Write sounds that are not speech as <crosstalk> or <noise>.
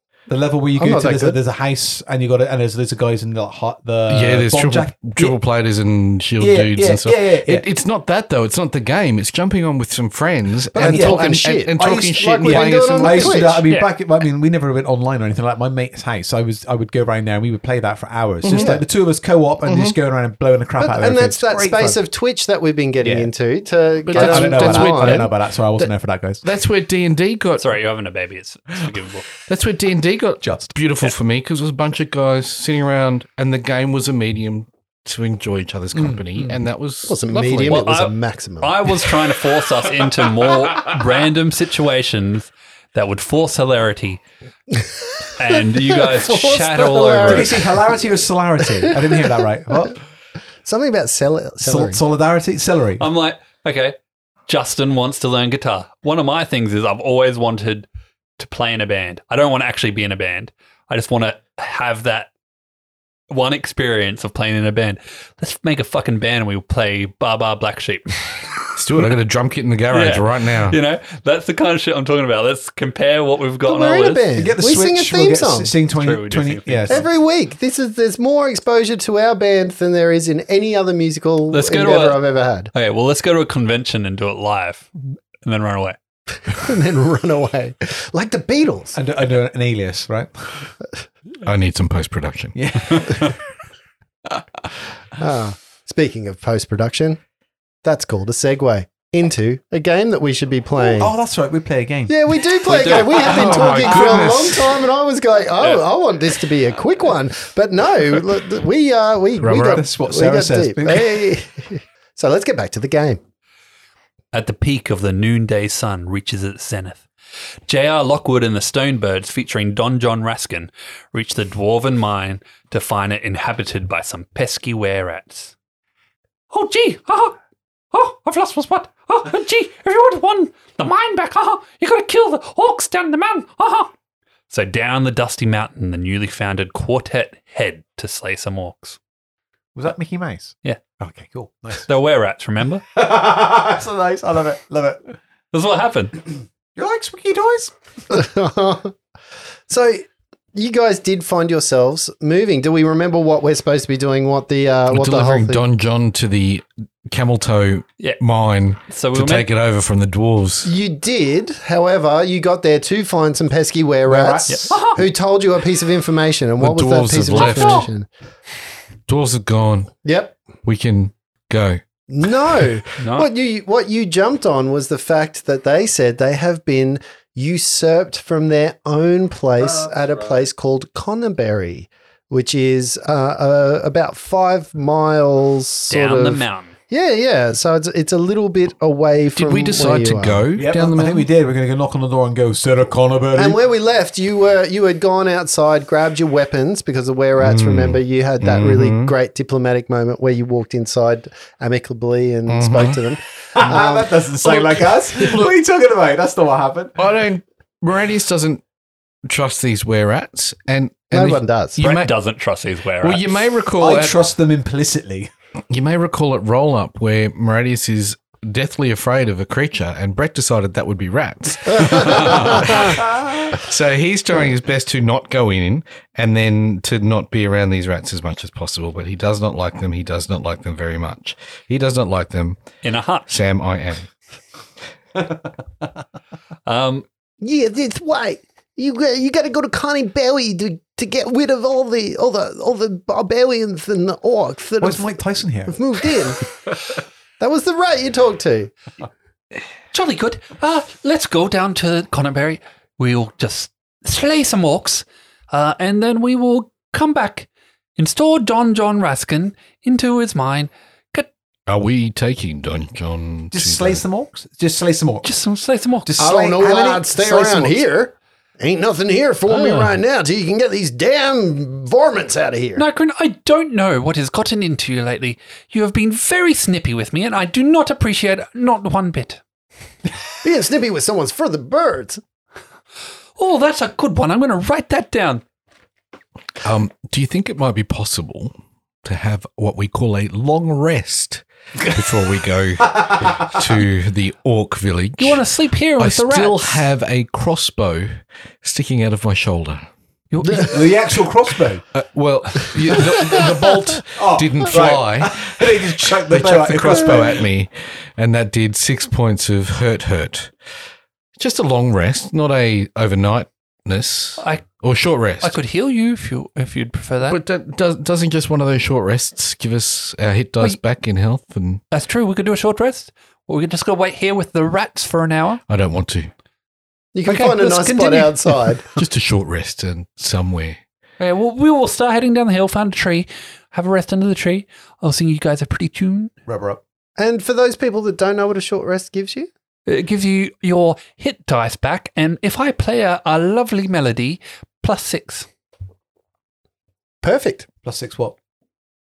The level where you I'm go not to that there's a, good. there's a house and you got it and there's there's a guys in the hot the yeah, there's bomb triple, jacket. triple platers and shield Yeah, dudes yeah, and stuff. yeah, yeah, yeah. It, it's not that though. It's not the game. It's jumping on with some friends But and yeah, talking and shit shit. and, and I talking used- shit like and we've been playing doing some. on I used to do that. I mean, Yeah. back at, I mean, we never went online or anything like. My mate's house, I was, I would go around there and we would play that for hours, just like the two of us co-op and just going around and blowing the crap out but, of and everything. that's that Great space fun. of Twitch that we've been getting Yeah. into to But get that's- on I don't know that's about where- that. I online. don't know about that. Sorry, I wasn't there for <laughs> that, guys. That's where D and D got. Sorry, you're having a baby. It's, it's forgivable. That's where D and D got Just beautiful for me because it was a bunch of guys sitting around and the game was a medium to enjoy each other's company and that was Mm, It wasn't lovely. medium, Well, it was a I- maximum. I was trying to force us into more random situations that would force hilarity, and you guys Force shat all over Did you it. say hilarity or celerity? I didn't hear that right. What? Something about sell- Sol- celery. solidarity, celery. I'm like, okay, Justin wants to learn guitar. One of my things is I've always wanted to play in a band. I don't want to actually be in a band. I just want to have that one experience of playing in a band. Let's make a fucking band and we play Bar Bar Black Sheep. <laughs> Let's do it. I got a drum kit in the garage Yeah. right now. you know, that's the kind of shit I'm talking about. Let's compare what we've got But on our we're in a list. band. Get the we Switch, sing a we'll theme get, song Sing 20, True, we do 20 sing a theme yes. song. every week. This is there's more exposure to our band than there is in any other musical Let's go to endeavor a- I've ever had, <laughs> Okay, well, let's go to a convention and do it live and then run away. and then run away like the Beatles. Under, under uh, an alias, right? I need some post production. Ah, speaking of post production, that's called a segue into a game that we should be playing. Oh, that's right. We play a game. Yeah, we do play a game. We have been Oh, talking my for a goodness. long time, and I was going, "Oh, I want this to be a quick one," but no, look, th- we uh, we we Rubber got, up. That's what we Sarah got says. deep. Hey. so let's get back to the game. At the peak of the noonday sun reaches its zenith. J.R. Lockwood and the Stonebirds, featuring Don John Raskin, reach the dwarven mine to find it inhabited by some pesky were rats. Oh, gee! Ah, oh, I've lost my spot! Oh, gee! If you would want the mine back, ah, you gotta kill the orcs down the man! Ah! So down the dusty mountain, the newly founded quartet head to slay some orcs. Was that Mickey Mouse? Oh, Yeah. Okay, cool. Nice. <laughs> They're were rats, remember? that's so nice. I love it. Love it. That's what happened. You like squeaky toys? <laughs> so you guys did find yourselves moving. Do we remember what we're supposed to be doing? What the uh, We're what the whole delivering thing? Don John to the Camel Toe Yeah. mine So we were to meant- take it over from the dwarves. You did, however, you got there to find some pesky were rats Yeah. who told you a piece of information. And The what was that dwarves piece of have left. information? Dwarves are gone. Yep. We can go. <laughs> No. No. What you what you jumped on was the fact that they said they have been usurped from their own place Oh, at a place called Connerbury, which is uh, uh, about five miles sort down of the mountain. Yeah, yeah. So it's it's a little bit away from. Did we where you decide to are. go down the I think we mountain? did. We're going to go knock on the door and go, Sarah Connerberry. And where we left, you were you had gone outside, grabbed your weapons because the were rats. Remember, you had that really great diplomatic moment where you walked inside amicably and spoke to them. Ah, that doesn't sound like <laughs> us. what are you talking about? That's not what happened. I don't. Moradius doesn't trust these were rats, and, and No if- one does. You Brett may, doesn't trust these were rats. well, you may recall. I at- trust them implicitly. You may recall at Roll Up where Moradius is deathly afraid of a creature, and Brett decided that would <laughs> be rats. so he's trying his best to not go in and then to not be around these rats as much as possible, but he does not like them. He does not like them very much. He does not like them. in a hut. Sam, I am. Um, Yeah, this way. You go- you got to go to Connie Bowie to to get rid of all the all the all the barbarians and the orcs that <laughs> Where's have Mike Tyson here? moved <laughs> in. that was the rat you talked to. jolly good. Uh, let's go down to Connerbury. We'll just slay some orcs, uh, and then we will come back, install Don John Raskin into his mine, get Are we taking Don John? Just to slay the- some orcs. Just slay some orcs. just some slay some orcs. Just slay- how many- slay some orcs. here. Ain't nothing here for me right now till you can get these damn varmints out of here. Nagrin, I don't know what has gotten into you lately. You have been very snippy with me, and I do not appreciate not one bit. Being snippy with someone's for the birds. Oh, that's a good one. I'm going to write that down. Um, do you think it might be possible to have what we call a long rest before we go to the orc village? You want to sleep here with I the still rats? have a crossbow sticking out of my shoulder. You- The actual crossbow. Uh, well, <laughs> you, the, the bolt Oh, didn't right. fly. <laughs> <laughs> they just chucked the, They chucked bow the crossbow at me, and that did six points of hurt, hurt. Just a long rest, not a overnightness I or short rest. I could heal you if you if you'd <laughs> prefer that. but that does, doesn't just one of those short rests give us our hit dice Wait. back in health? And That's true. We could do a short rest. Or we could just go wait here with the rats for an hour. I don't want to. You can Okay, find a let's nice spot continue. <laughs> outside. Just a short rest and somewhere. Yeah, well, we will start heading down the hill, find a tree, have a rest under the tree. I'll sing you guys a pretty tune. <laughs> Rubber up. and for those people that don't know what a short rest gives you, It gives Uh, you your hit dice back. And if I play a, a lovely melody, plus six perfect Plus six what?